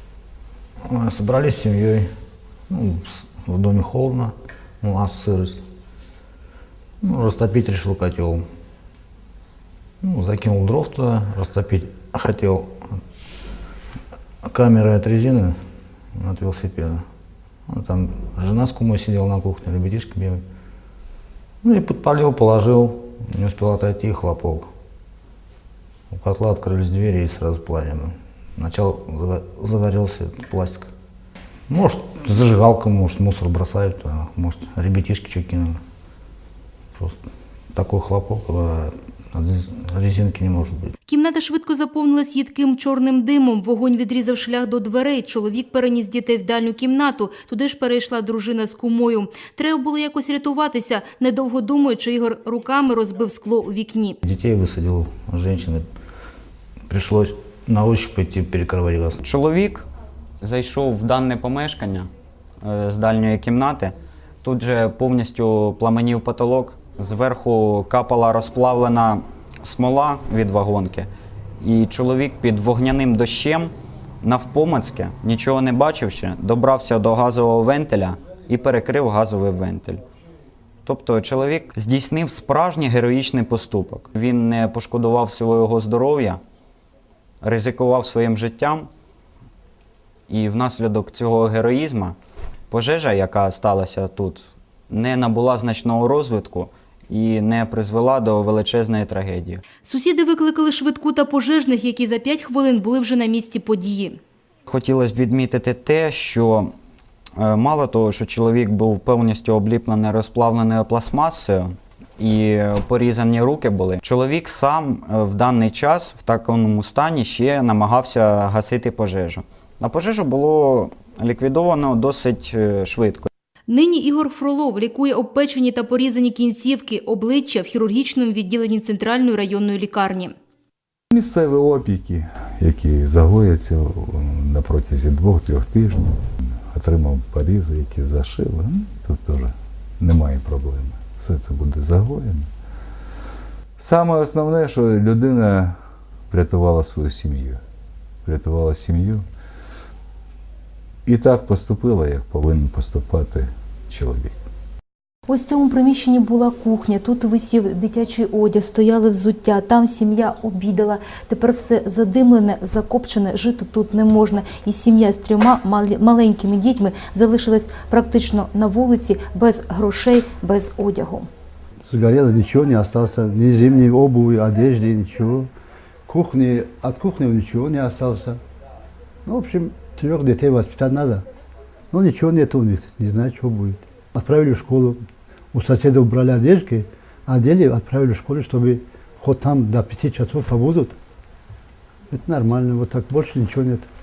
Собрались с семьей. Ну, в доме холодно, у нас сырость. Ну, растопить решил котел. Ну, закинул дров туда, растопить хотел. Камеры от резины от велосипеда. Ну, там жена с кумой сидела на кухне, ребятишки бегали. Ну и подпалил, положил, не успел отойти, хлопок. У котла открылись двери и сразу пламя. Сначала загорелся пластик. Может, зажигалка, может, мусор бросают, а может, ребятишки что кинули. Просто такой хлопок, а резинки не може бути. Кімната швидко заповнилась їдким чорним димом. Вогонь відрізав шлях до дверей. Чоловік переніс дітей в дальню кімнату. Туди ж перейшла дружина з кумою. Треба було якось рятуватися. Недовго думаючи, Ігор руками розбив скло у вікні. Дітей висадила жінки Прийшлось на ощупь идти перекрывать газ. Чоловік зайшов в дане помешкання е, з дальньої кімнати. Тут же повністю пламенів потолок. Зверху капала розплавлена смола від вагонки. І чоловік під вогняним дощем навпомацьки, нічого не бачивши, добрався до газового вентиля і перекрив газовий вентиль. Тобто чоловік здійснив справжній героїчний поступок. Він не пошкодував свого здоров'я, ризикував своїм життям. І внаслідок цього героїзму пожежа, яка сталася тут, не набула значного розвитку і не призвела до величезної трагедії. Сусіди викликали швидку та пожежних, які за п'ять хвилин були вже на місці події. Хотілося б відмітити те, що е, мало того, що чоловік був повністю обліплений розплавленою пластмасою і порізані руки були. Чоловік сам е, в даний час в такому стані ще намагався гасити пожежу. А пожежу було ліквідовано досить е, швидко. Нині Ігор Фролов лікує обпечені та порізані кінцівки, обличчя в хірургічному відділенні Центральної районної лікарні. Місцеві опіки, які загояться на протязі двох-трьох тижнів, отримав порізи, які зашили. Ну, Тут теж немає проблеми. Все це буде загоєно. Саме основне, що людина врятувала свою сім'ю. Врятувала сім'ю і так поступила, як повинен поступати чоловік. Ось в цьому приміщенні була кухня, тут висів дитячий одяг, стояли взуття, там сім'я обідала. Тепер все задимлене, закопчене, жити тут не можна. І сім'я з трьома маленькими дітьми залишилась практично на вулиці без грошей, без одягу. Сгорело, ничего не осталось, ни зимней обуви, одежды, ничего. Кухни, от кухни ничего не осталось. Ну, в общем, трех детей воспитать надо. Но ничего нет у них, не знаю, что будет. Отправили в школу. У соседов брали одежки, одели, отправили в школу, чтобы хоть там до пяти часов побудут. Это нормально, вот так, больше ничего нет.